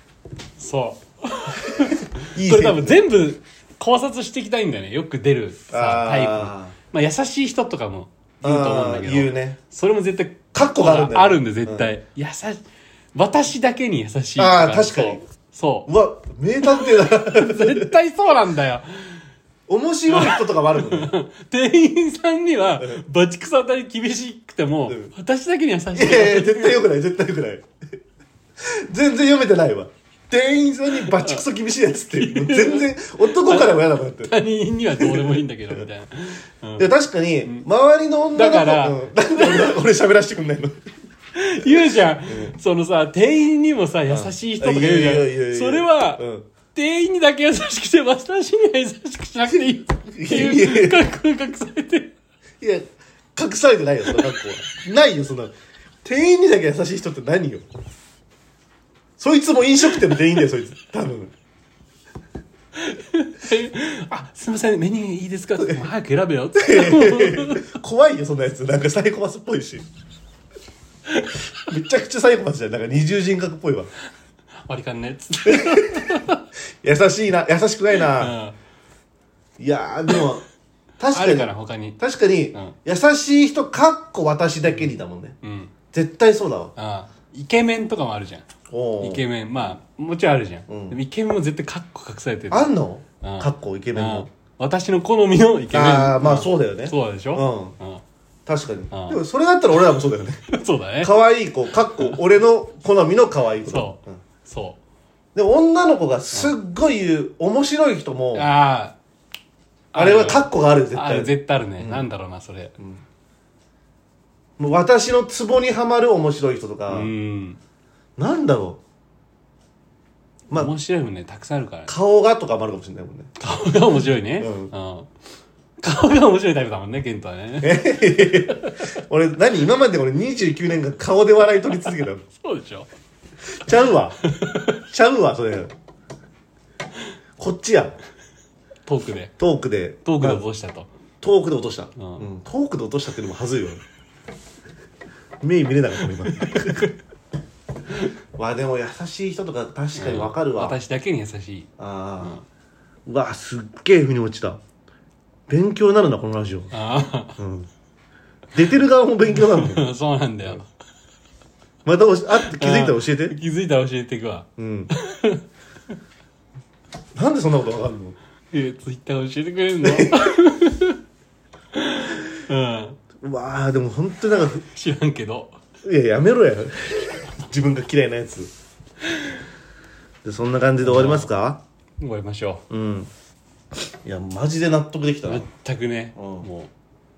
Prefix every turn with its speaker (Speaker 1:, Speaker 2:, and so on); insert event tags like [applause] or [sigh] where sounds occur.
Speaker 1: うそう
Speaker 2: いい
Speaker 1: これ多分全
Speaker 2: 線
Speaker 1: 部考察していきたいんだよねよく出るさ
Speaker 2: あー
Speaker 1: タイプのまあ優しい人とかも言うと思うんだけ
Speaker 2: あ
Speaker 1: ど
Speaker 2: ー言うね
Speaker 1: それも絶対
Speaker 2: カッコがあるんだよね
Speaker 1: あるんで絶対、優し私だけに優しいと
Speaker 2: あー確かに
Speaker 1: そう
Speaker 2: わ名探偵
Speaker 1: [laughs]
Speaker 2: だ
Speaker 1: う絶対そうなんだよ [laughs]
Speaker 2: 面白い人とかもあるもんね
Speaker 1: 店員さんにはバチクソ当たり厳しくても、
Speaker 2: うん
Speaker 1: 私だけに優し
Speaker 2: いやいや
Speaker 1: い
Speaker 2: 絶対よくない絶対よくない全然読めてないわ店員さんにバチクソ厳しいやつってもう全然男からも嫌だもんだって
Speaker 1: 他人にはどうでもいいんだけどみたいな、うん
Speaker 2: いや確かに周りの女の子
Speaker 1: だから
Speaker 2: うんなんで俺俺喋らせてくんないの
Speaker 1: 言うじゃん、そのさ店員にもさ優しい人とか言うじゃん
Speaker 2: いやいやいやいや
Speaker 1: それは、
Speaker 2: うん
Speaker 1: 店員にだけ優しくて私には優しくしなくていいっていう
Speaker 2: いや
Speaker 1: 格好が隠されてる
Speaker 2: いや隠されてないよその格好はないよそんな店員にだけ優しい人って何よそいつも飲食店の店員だよそいつ多分
Speaker 1: あすいませんメニューいいですかってもう早く選べよって
Speaker 2: 怖いよそんなやつなんかサイコパスっぽいしめちゃくちゃサイコパスじゃんなんか二重人格っぽいわ
Speaker 1: 割り勘
Speaker 2: [laughs]
Speaker 1: ねっつって、
Speaker 2: 優しいな優しくないうな、
Speaker 1: ん、
Speaker 2: いやーでも確
Speaker 1: あ
Speaker 2: か
Speaker 1: る
Speaker 2: に
Speaker 1: から他に
Speaker 2: 確かに、
Speaker 1: ん
Speaker 2: 優しい人かっこ私だけにだもんね
Speaker 1: うん
Speaker 2: 絶対そうだわ
Speaker 1: ああイケメンとかもあるじゃん
Speaker 2: お
Speaker 1: イ
Speaker 2: ー
Speaker 1: ケメンまあもちろんあるじゃん、
Speaker 2: うん
Speaker 1: でもイケメンも絶対カッコ隠されてる
Speaker 2: あんの
Speaker 1: うん
Speaker 2: かっこイケメン
Speaker 1: うん
Speaker 2: も
Speaker 1: 私の好みのイケメン
Speaker 2: ああまあ
Speaker 1: う
Speaker 2: そうだよね
Speaker 1: んそうでしょ、う
Speaker 2: 確かに
Speaker 1: ん
Speaker 2: でもそれだったら俺らもそうだよね
Speaker 1: ん、 [laughs] そうだね
Speaker 2: 可愛い子かっ
Speaker 1: [laughs]
Speaker 2: こ俺の好みの可愛い子
Speaker 1: そう、
Speaker 2: ん
Speaker 1: そ
Speaker 2: でも女の子がすっごい言う面白い人も
Speaker 1: うああ
Speaker 2: あれはか
Speaker 1: ッ
Speaker 2: っこがあるよ絶
Speaker 1: ある
Speaker 2: 対
Speaker 1: 絶対あるね、なんだろうなそれうん、
Speaker 2: もう私のツボにはまる面白い人とかなんだろまあ
Speaker 1: 面白いもんねたくさんあるから
Speaker 2: う顔がとかもあるかもしれないもんね
Speaker 1: 顔が面白いね、
Speaker 2: うん
Speaker 1: 顔が面白いタイプだもんねケントはね
Speaker 2: 俺何今まで俺29年間顔で笑い取り続け
Speaker 1: [laughs]
Speaker 2: たの
Speaker 1: そうでしょ
Speaker 2: ちゃうわちゃうわそれこっちや
Speaker 1: トークで
Speaker 2: トークで
Speaker 1: トークで落としたと、
Speaker 2: トークで落とした、
Speaker 1: ん
Speaker 2: うんトークで落としたってのもはずいよ目見れなかった [laughs] もん今わでも優しい人とか確かにわかるわ、あ
Speaker 1: 私だけに優しい
Speaker 2: あー、うわすっげえ腑に落ちた勉強になるなこのラジオ、
Speaker 1: あ
Speaker 2: うん、出てる側も勉強なのよ
Speaker 1: あ [laughs] そうなんだよ
Speaker 2: またおしあって気づいたら教えて
Speaker 1: 気づいたら教えていくわ
Speaker 2: うんなんでそんなことわかんの
Speaker 1: えツイッター教えてくれる
Speaker 2: [laughs]
Speaker 1: のうん
Speaker 2: うわーでも本当になんか
Speaker 1: 知らんけど
Speaker 2: いや、やめろや。自分が嫌いなやつ。で、そんな感じで終わりますか
Speaker 1: 終わりましょ
Speaker 2: うん。いや、マジで納得できたな。
Speaker 1: う
Speaker 2: い
Speaker 1: 全くね、
Speaker 2: うん
Speaker 1: も